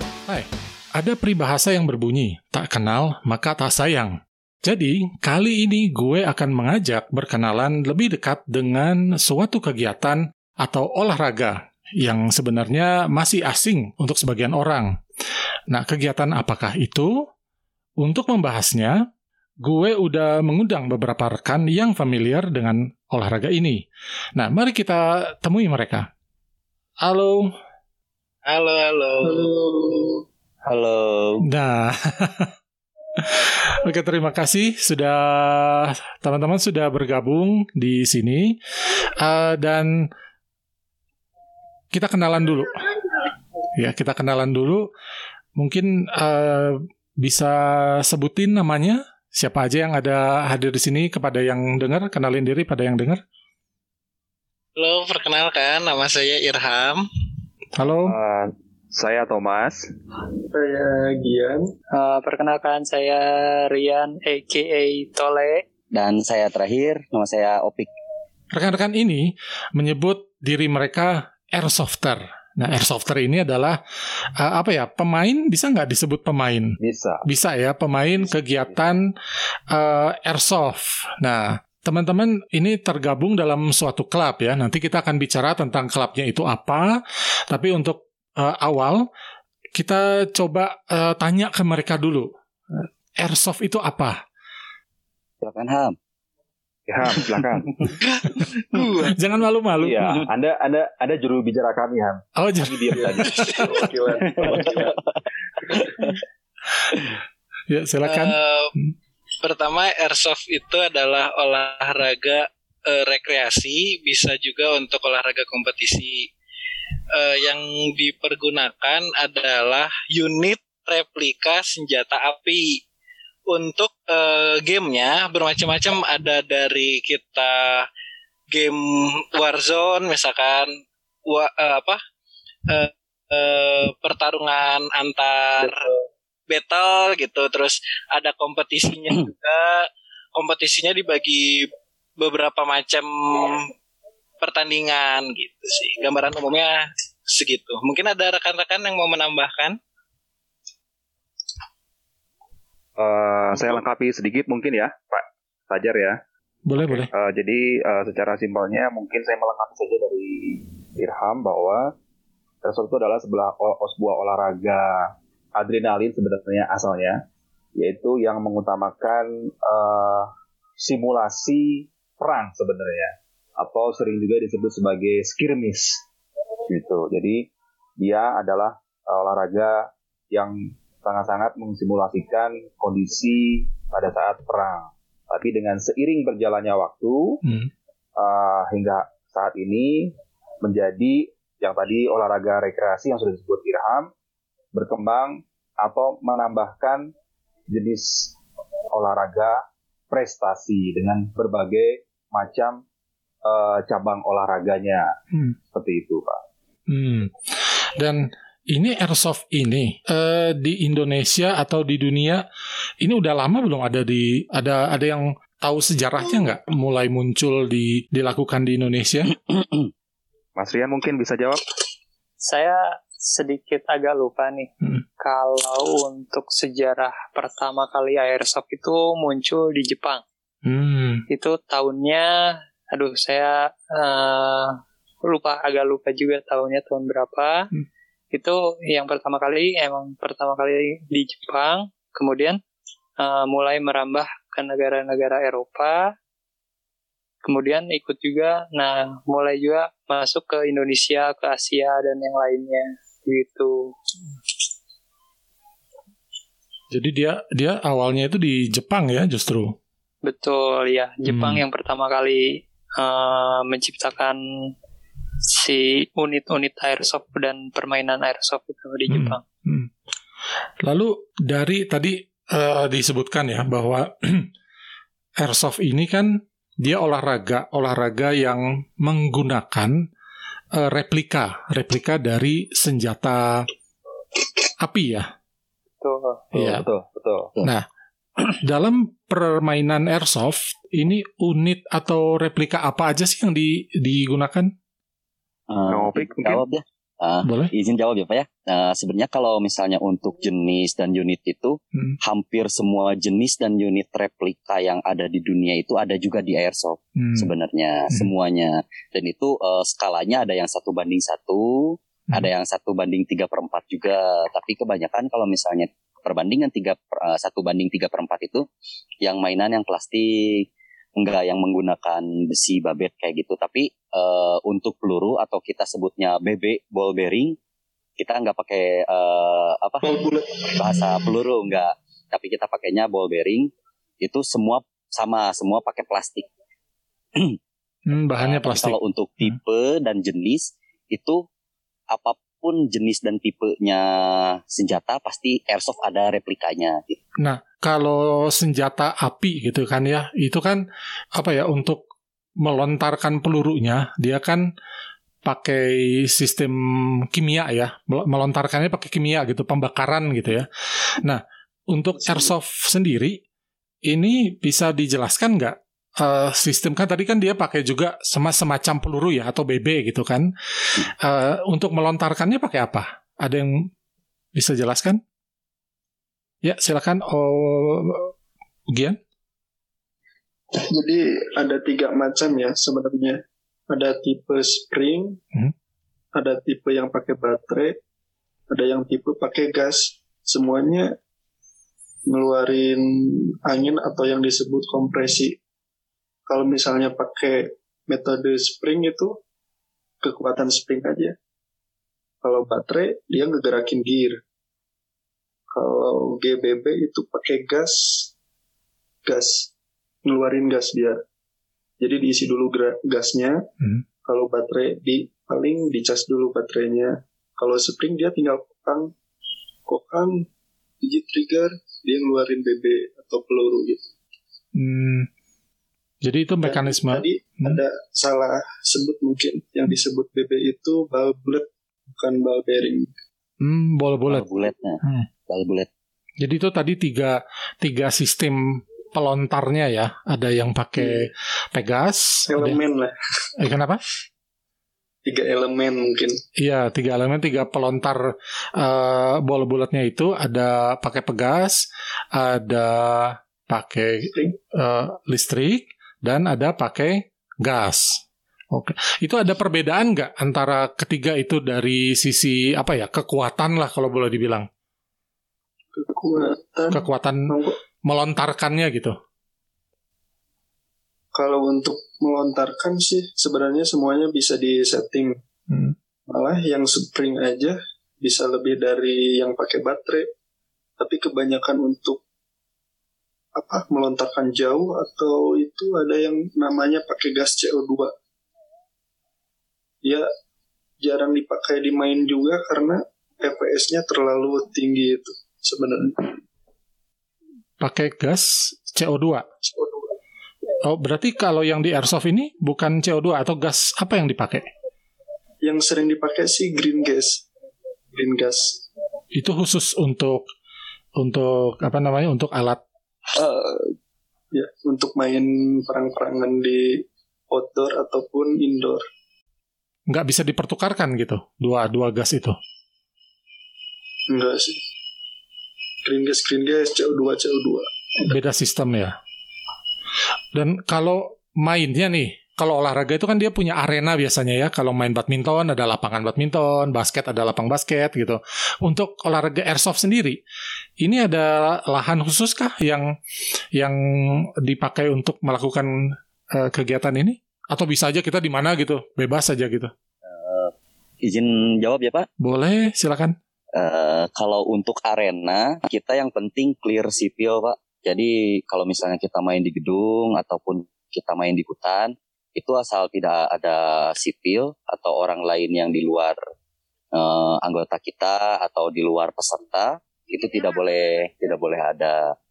Hai, ada peribahasa yang berbunyi, tak kenal maka tak sayang. Jadi, kali ini gue akan mengajak berkenalan lebih dekat dengan suatu kegiatan atau olahraga yang sebenarnya masih asing untuk sebagian orang. Nah, kegiatan apakah itu? Untuk membahasnya, gue udah mengundang beberapa rekan yang familiar dengan olahraga ini. Nah, mari kita temui mereka. Halo. Halo, halo. Halo. Nah, Oke, terima kasih sudah teman-teman sudah bergabung di sini uh, dan kita kenalan dulu. Ya, kita kenalan dulu. Mungkin uh, bisa sebutin namanya siapa aja yang ada hadir di sini kepada yang dengar, kenalin diri pada yang dengar. Halo, perkenalkan nama saya Irham. Halo. Uh, saya Thomas. Saya Gian. Uh, perkenalkan saya Rian, aka Tole. Dan saya terakhir, nama saya Opik. Rekan-rekan ini menyebut diri mereka airsofter. Nah, airsofter ini adalah uh, apa ya? Pemain bisa nggak disebut pemain? Bisa. Bisa ya, pemain kegiatan uh, airsoft. Nah, teman-teman ini tergabung dalam suatu klub ya. Nanti kita akan bicara tentang klubnya itu apa. Tapi untuk uh, awal kita coba uh, tanya ke mereka dulu. Airsoft itu apa? Silakan Ham. Ya, silakan. Jangan malu-malu. Iya, Anda Anda ada juru bicara kami, Ham. Oh, diam saja. ya, silakan. Uh, pertama, airsoft itu adalah olahraga uh, rekreasi, bisa juga untuk olahraga kompetisi. Uh, yang dipergunakan adalah unit replika senjata api. Untuk uh, gamenya bermacam-macam. Ada dari kita game Warzone misalkan wa, uh, apa? Uh, uh, pertarungan antar battle gitu. Terus ada kompetisinya juga. Kompetisinya dibagi beberapa macam pertandingan gitu sih. Gambaran umumnya segitu. Mungkin ada rekan-rekan yang mau menambahkan Uh, saya lengkapi sedikit mungkin ya, Pak Fajar ya. Boleh, boleh. Uh, jadi uh, secara simpelnya mungkin saya melengkapi saja dari Irham bahwa airsoft itu adalah sebelah sebuah olahraga adrenalin sebenarnya asalnya, yaitu yang mengutamakan uh, simulasi perang sebenarnya, atau sering juga disebut sebagai skirmish gitu. Jadi dia adalah olahraga yang sangat-sangat mensimulasikan kondisi pada saat perang. Tapi dengan seiring berjalannya waktu hmm. uh, hingga saat ini menjadi yang tadi olahraga rekreasi yang sudah disebut Irham berkembang atau menambahkan jenis olahraga prestasi dengan berbagai macam uh, cabang olahraganya hmm. seperti itu, Pak. Hmm. Dan ini airsoft ini uh, di Indonesia atau di dunia ini udah lama belum ada di ada ada yang tahu sejarahnya nggak mulai muncul di dilakukan di Indonesia? Mas Rian mungkin bisa jawab. Saya sedikit agak lupa nih. Hmm. Kalau untuk sejarah pertama kali airsoft itu muncul di Jepang. Hmm. Itu tahunnya, aduh saya uh, lupa agak lupa juga tahunnya tahun berapa. Hmm itu yang pertama kali emang pertama kali di Jepang kemudian uh, mulai merambah ke negara-negara Eropa kemudian ikut juga nah mulai juga masuk ke Indonesia ke Asia dan yang lainnya gitu. Jadi dia dia awalnya itu di Jepang ya justru? Betul ya. Jepang hmm. yang pertama kali uh, menciptakan si unit-unit airsoft dan permainan airsoft itu di hmm. Jepang. Hmm. Lalu dari tadi uh, disebutkan ya bahwa airsoft ini kan dia olahraga olahraga yang menggunakan uh, replika replika dari senjata api ya. Betul. Iya. Betul, betul. Nah, dalam permainan airsoft ini unit atau replika apa aja sih yang di, digunakan? Uh, jawab ya. Uh, Boleh? Izin jawab ya Pak ya. Uh, Sebenarnya kalau misalnya untuk jenis dan unit itu, hmm. hampir semua jenis dan unit replika yang ada di dunia itu ada juga di airsoft hmm. sebenarnya hmm. semuanya. Dan itu uh, skalanya ada yang satu banding satu, hmm. ada yang satu banding tiga per empat juga. Tapi kebanyakan kalau misalnya perbandingan tiga uh, satu banding tiga per empat itu, yang mainan yang plastik, enggak yang menggunakan besi babet kayak gitu. Tapi uh, untuk peluru atau kita sebutnya BB ball bearing kita enggak pakai uh, apa? Bahasa peluru enggak tapi kita pakainya ball bearing. Itu semua sama semua pakai plastik. Hmm, bahannya plastik. kalau untuk hmm. tipe hmm. dan jenis itu apa pun jenis dan tipenya senjata pasti airsoft ada replikanya nah kalau senjata api gitu kan ya, itu kan apa ya untuk melontarkan pelurunya dia kan pakai sistem kimia ya, melontarkannya pakai kimia gitu, pembakaran gitu ya. Nah, untuk airsoft sendiri ini bisa dijelaskan nggak uh, sistem kan tadi kan dia pakai juga semacam peluru ya atau BB gitu kan. Uh, untuk melontarkannya pakai apa? Ada yang bisa jelaskan? Ya, silakan oh, Gian. Jadi ada tiga macam ya sebenarnya. Ada tipe spring, hmm. ada tipe yang pakai baterai, ada yang tipe pakai gas. Semuanya ngeluarin angin atau yang disebut kompresi. Kalau misalnya pakai metode spring itu kekuatan spring aja. Kalau baterai dia ngegerakin gear. Kalau GBB itu pakai gas, gas, ngeluarin gas dia. Jadi diisi dulu gasnya. Hmm. Kalau baterai di paling dicas dulu baterainya. Kalau spring dia tinggal kokang, kokang, biji trigger, dia ngeluarin BB atau peluru gitu. Hmm. Jadi itu mekanisme. Dan tadi hmm. ada salah sebut mungkin yang disebut BB itu ball bullet bukan ball bearing. Hmm, ball bullet. Ball bulletnya. Hmm bulat. Jadi itu tadi tiga tiga sistem pelontarnya ya. Ada yang pakai hmm. Pegas. Elemen lah. Eh, kenapa? Tiga elemen mungkin. Iya, tiga elemen, tiga pelontar uh, bola bulatnya itu ada pakai Pegas, ada pakai uh, listrik, dan ada pakai gas. Oke, itu ada perbedaan nggak antara ketiga itu dari sisi apa ya kekuatan lah kalau boleh dibilang? kekuatan kekuatan melontarkannya gitu kalau untuk melontarkan sih sebenarnya semuanya bisa di setting hmm. malah yang spring aja bisa lebih dari yang pakai baterai tapi kebanyakan untuk apa melontarkan jauh atau itu ada yang namanya pakai gas CO2 ya jarang dipakai di main juga karena FPS-nya terlalu tinggi itu sebenarnya. Pakai gas CO2. CO2. Oh, berarti kalau yang di airsoft ini bukan CO2 atau gas apa yang dipakai? Yang sering dipakai sih green gas. Green gas. Itu khusus untuk untuk apa namanya? Untuk alat uh, ya, untuk main perang-perangan di outdoor ataupun indoor. Nggak bisa dipertukarkan gitu, dua dua gas itu? Enggak sih green gas green gas CO2 CO2 beda sistem ya dan kalau mainnya nih kalau olahraga itu kan dia punya arena biasanya ya. Kalau main badminton ada lapangan badminton, basket ada lapang basket gitu. Untuk olahraga airsoft sendiri, ini ada lahan khusus kah yang yang dipakai untuk melakukan uh, kegiatan ini? Atau bisa aja kita di mana gitu, bebas aja gitu? Uh, izin jawab ya Pak? Boleh, silakan. Uh, kalau untuk arena, kita yang penting clear sipil, Pak. Jadi kalau misalnya kita main di gedung ataupun kita main di hutan, itu asal tidak ada sipil atau orang lain yang di luar uh, anggota kita atau di luar peserta, itu tidak boleh tidak boleh ada.